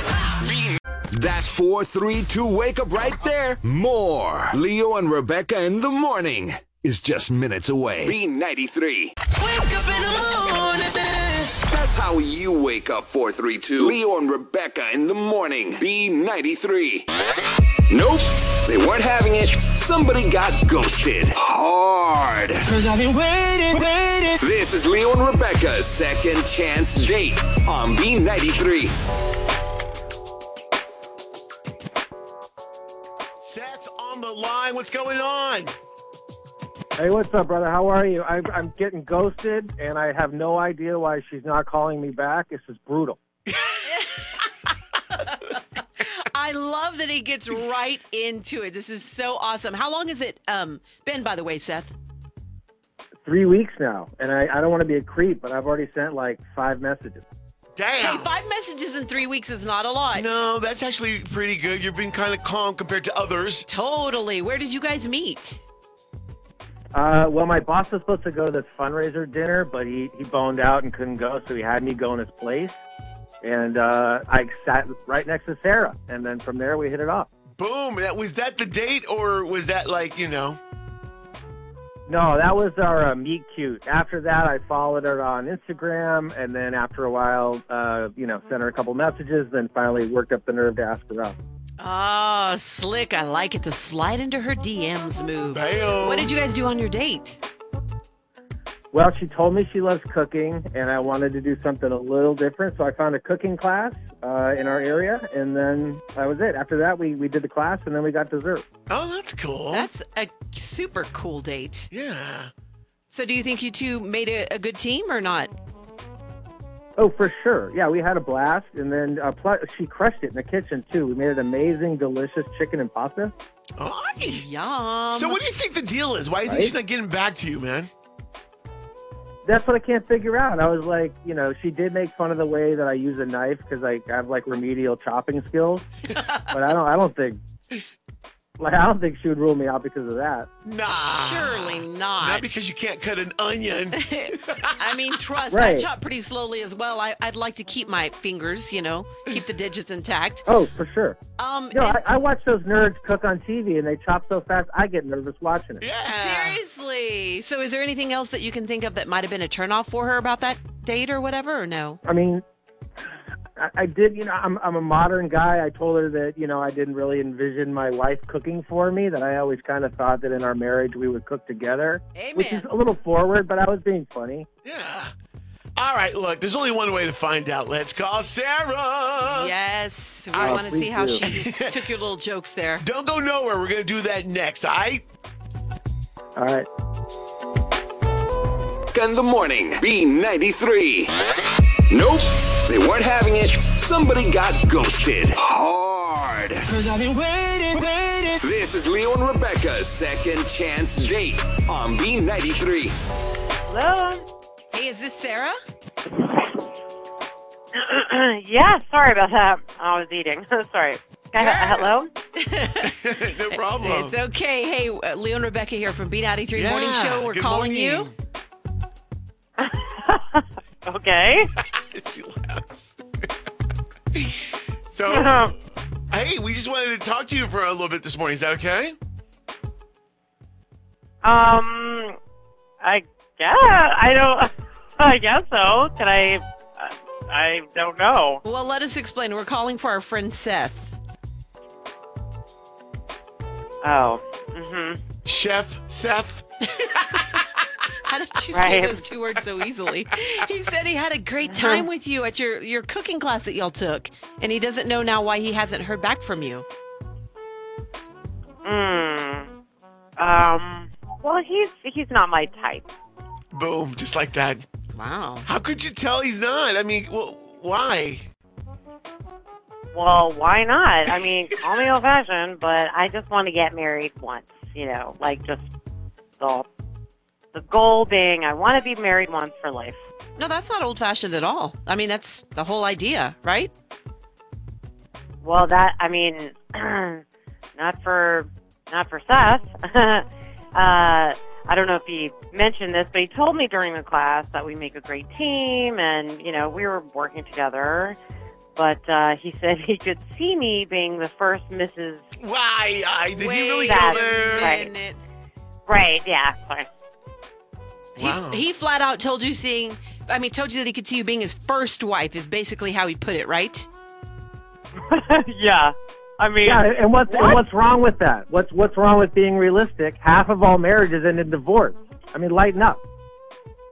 Be- That's four three two wake up right there. More Leo and Rebecca in the morning is just minutes away. B ninety three. That's how you wake up 432. Leo and Rebecca in the morning. B93. Nope, they weren't having it. Somebody got ghosted. Hard. Cause I've been waiting, waiting. This is Leo and Rebecca's second chance date on B93. Seth on the line. What's going on? Hey, what's up, brother? How are you? I'm, I'm getting ghosted, and I have no idea why she's not calling me back. This is brutal. I love that he gets right into it. This is so awesome. How long has it um, been, by the way, Seth? Three weeks now, and I, I don't want to be a creep, but I've already sent like five messages. Damn. Hey, five messages in three weeks is not a lot. No, that's actually pretty good. You've been kind of calm compared to others. Totally. Where did you guys meet? Uh, well, my boss was supposed to go to this fundraiser dinner, but he, he boned out and couldn't go, so he had me go in his place. And uh, I sat right next to Sarah, and then from there we hit it off. Boom. That was that the date, or was that like you know? No, that was our uh, meet cute. After that, I followed her on Instagram, and then after a while, uh, you know, sent her a couple messages. Then finally, worked up the nerve to ask her out. Oh, slick. I like it. The slide into her DMs move. Bayo. What did you guys do on your date? Well, she told me she loves cooking, and I wanted to do something a little different. So I found a cooking class uh, in our area, and then that was it. After that, we, we did the class, and then we got dessert. Oh, that's cool. That's a super cool date. Yeah. So, do you think you two made a, a good team or not? Oh, for sure. Yeah, we had a blast, and then uh, plus she crushed it in the kitchen too. We made an amazing, delicious chicken and pasta. Aye. Yum. So what do you think the deal is? Why do you think she's not getting back to you, man? That's what I can't figure out. I was like, you know, she did make fun of the way that I use a knife because I have like remedial chopping skills, but I don't. I don't think. Like I don't think she would rule me out because of that. Nah. Surely not. Not because you can't cut an onion. I mean, trust. I Right. chop pretty slowly as well. I, I'd like to keep my fingers, you know, keep the digits intact. Oh, for sure. Um, No, and- I, I watch those nerds cook on TV, and they chop so fast, I get nervous watching it. yeah. seriously. So, is there anything else that you can think of that might have been a turnoff for her about that date or whatever? Or no? I mean, I, I did, you know, I'm, I'm a modern guy. I told her that, you know, I didn't really envision my wife cooking for me, that I always kind of thought that in our marriage we would cook together, which is Amen. a little forward, but I was being funny. Yeah. All right, look, there's only one way to find out. Let's call Sarah. Yes, we Oh, want to see please how do. she took your little jokes there. Don't go nowhere. We're going to do that next. All right? All right. In the morning, B93. Nope, they weren't having it. Somebody got ghosted. Hard. This is Leo and Rebecca's second chance date on B93. Hello? Hey, is this Sarah? yeah, sorry about that. I was eating. sorry. Can I- Sure. hello? no problem. It's okay. Hey, uh, Leo and Rebecca here from B93 Yeah, Morning Show. We're good calling morning. Okay. she laughs. so, hey, we just wanted to talk to you for a little bit this morning. Is that okay? um, I guess. I don't. I guess so. Can I? I- I don't know. you. Well, let us explain. We're calling for our friend Seth. Oh. Mm-hmm. Chef Seth. How did you say Right. Uh-huh. those two words so easily? he said he had a great time with you at your, your cooking class that y'all took, and he doesn't know now why he hasn't heard back from you. Mm. Um. Well, he's he's not my type. Boom, just like that. Wow. How could you tell he's not? I mean, well, why? Well, why not? I mean, call me old fashioned, but I just want to get married once. You know, like just the the goal being I want to be married once for life. No, that's not old fashioned at all. I mean, that's the whole idea, right? Well, that I mean, not for not for Seth. uh, I don't know if he mentioned this, but he told me during the class that we make a great team, and you know we were working together. But uh, he said he could see me being the first Mrs. Why? I, did Wait he really that- go there? Right. a minute. Right? Yeah. Sorry. He, Wow. he flat out told you seeing, I mean, told you that he could see you being his first wife is basically how he put it, right? yeah. I mean, Yeah, and what's and what's wrong with that? What's what's wrong with being realistic? Half of all marriages end in divorce. I mean, lighten up.